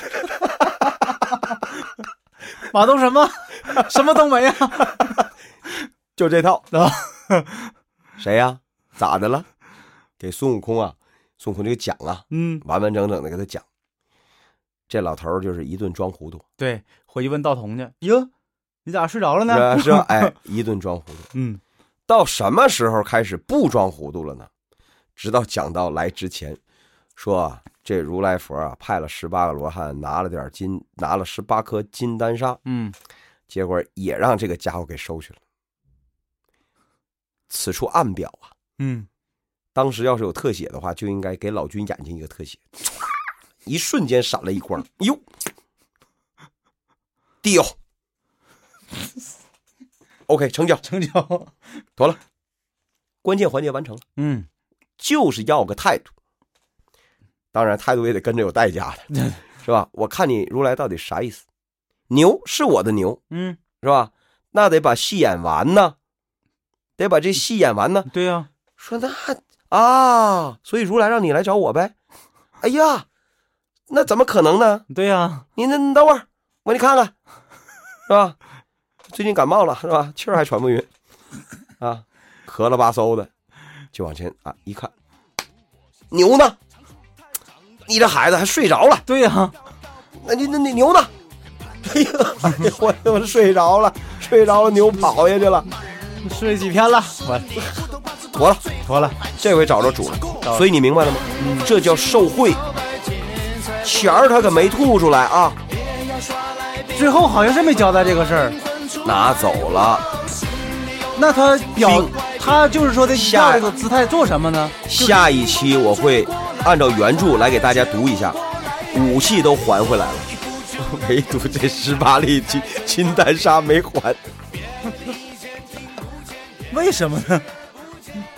马东什 么什么都没啊，就这套啊。谁呀、咋的了？给孙悟空啊，孙悟空这个讲啊，嗯，完完整整的给他讲。这老头儿就是一顿装糊涂，对，回去问道童去，哟，你咋睡着了是呢？吧？是吧？哎，一顿装糊涂。嗯，到什么时候开始不装糊涂了呢？直到讲到来之前，说啊，这如来佛啊派了十八个罗汉，拿了点金，拿了十八颗金丹砂，嗯，结果也让这个家伙给收去了。此处暗表啊，嗯，当时要是有特写的话，就应该给老君眼睛一个特写，一瞬间闪了一光，哟，地友，OK，成交，成交。妥了，关键环节完成了，嗯，就是要个态度，当然态度也得跟着有代价的，是吧？我看你如来到底啥意思？牛是我的牛，嗯，是吧？那得把戏演完呢，得把这戏演完呢。对呀、说那啊，所以如来让你来找我呗。哎呀，那怎么可能呢？对呀、你那你等会儿，我给你看看，是吧？最近感冒了是吧？气儿还喘不匀，啊，咳了吧嗖的，就往前啊一看，牛呢？你这孩子还睡着了？对呀、那你那那牛呢？ 哎呀，我我睡着了，睡着了，牛跑下去了。睡几天了，我妥了，妥了，这回找着主了。所以你明白了吗？这叫受贿，钱儿他可没吐出来啊，最后好像是没交代这个事儿。拿走了，那他表他就是说的下要这个姿态做什么呢？下一期我会按照原著来给大家读一下，武器都还回来了， 唯独这十八粒金金丹砂没还。为什么呢？